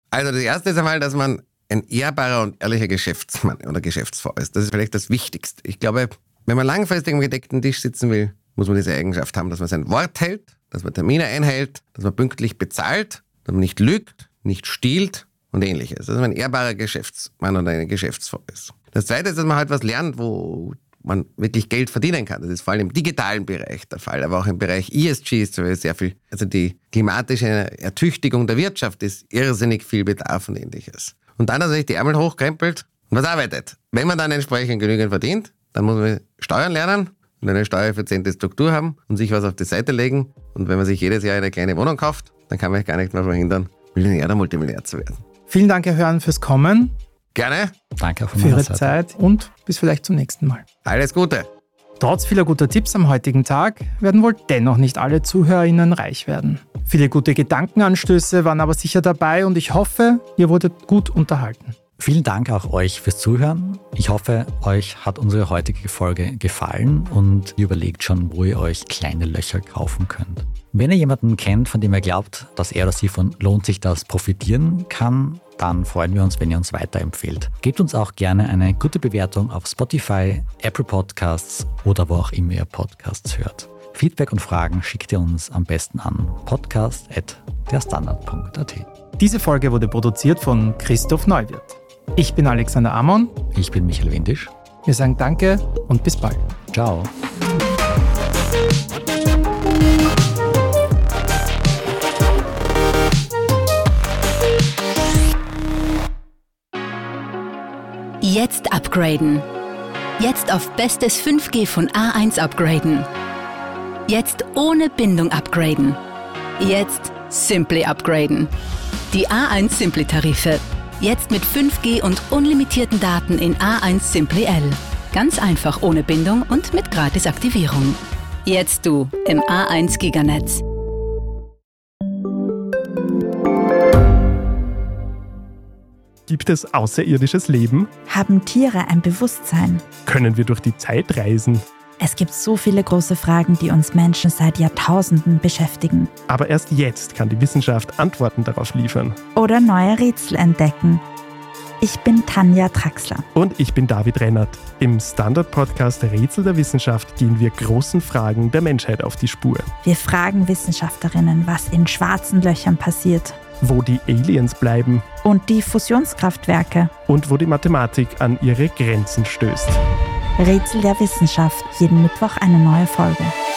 Also das Erste ist einmal, dass man ein ehrbarer und ehrlicher Geschäftsmann oder Geschäftsfrau ist. Das ist vielleicht das Wichtigste. Ich glaube, wenn man langfristig am gedeckten Tisch sitzen will, muss man diese Eigenschaft haben, dass man sein Wort hält, dass man Termine einhält, dass man pünktlich bezahlt, dass man nicht lügt, nicht stiehlt und ähnliches. Dass man ein ehrbarer Geschäftsmann oder eine Geschäftsfrau ist. Das Zweite ist, dass man halt was lernt, wo man wirklich Geld verdienen kann. Das ist vor allem im digitalen Bereich der Fall, aber auch im Bereich ESG ist sehr viel. Also die klimatische Ertüchtigung der Wirtschaft ist irrsinnig viel Bedarf und ähnliches. Und dann, dass er sich die Ärmel hochkrempelt und was arbeitet. Wenn man dann entsprechend genügend verdient, dann muss man Steuern lernen und eine steuereffiziente Struktur haben und sich was auf die Seite legen. Und wenn man sich jedes Jahr eine kleine Wohnung kauft, dann kann man gar nicht mehr verhindern, Millionär oder Multimillionär zu werden. Vielen Dank, Herr Hörn, fürs Kommen. Gerne. Danke auch von für Ihre Seite. Zeit und bis vielleicht zum nächsten Mal. Alles Gute. Trotz vieler guter Tipps am heutigen Tag werden wohl dennoch nicht alle ZuhörerInnen reich werden. Viele gute Gedankenanstöße waren aber sicher dabei und ich hoffe, ihr wurdet gut unterhalten. Vielen Dank auch euch fürs Zuhören. Ich hoffe, euch hat unsere heutige Folge gefallen und ihr überlegt schon, wo ihr euch kleine Löcher kaufen könnt. Wenn ihr jemanden kennt, von dem ihr glaubt, dass er oder sie von lohnt sich das profitieren kann, dann freuen wir uns, wenn ihr uns weiterempfehlt. Gebt uns auch gerne eine gute Bewertung auf Spotify, Apple Podcasts oder wo auch immer ihr Podcasts hört. Feedback und Fragen schickt ihr uns am besten an podcast.derstandard.at. Diese Folge wurde produziert von Christoph Neuwirth. Ich bin Alexander Amon. Ich bin Michael Windisch. Wir sagen Danke und bis bald. Ciao. Jetzt upgraden. Jetzt auf bestes 5G von A1 upgraden. Jetzt ohne Bindung upgraden. Jetzt Simply upgraden. Die A1 Simply Tarife. Jetzt mit 5G und unlimitierten Daten in A1 Simply L. Ganz einfach ohne Bindung und mit Gratisaktivierung. Jetzt du im A1 Giganetz. Gibt es außerirdisches Leben? Haben Tiere ein Bewusstsein? Können wir durch die Zeit reisen? Es gibt so viele große Fragen, die uns Menschen seit Jahrtausenden beschäftigen. Aber erst jetzt kann die Wissenschaft Antworten darauf liefern. Oder neue Rätsel entdecken. Ich bin Tanja Traxler. Und ich bin David Rennert. Im Standard-Podcast Rätsel der Wissenschaft gehen wir großen Fragen der Menschheit auf die Spur. Wir fragen Wissenschaftlerinnen, was in schwarzen Löchern passiert. Wo die Aliens bleiben. Und die Fusionskraftwerke. Und wo die Mathematik an ihre Grenzen stößt. Rätsel der Wissenschaft. Jeden Mittwoch eine neue Folge.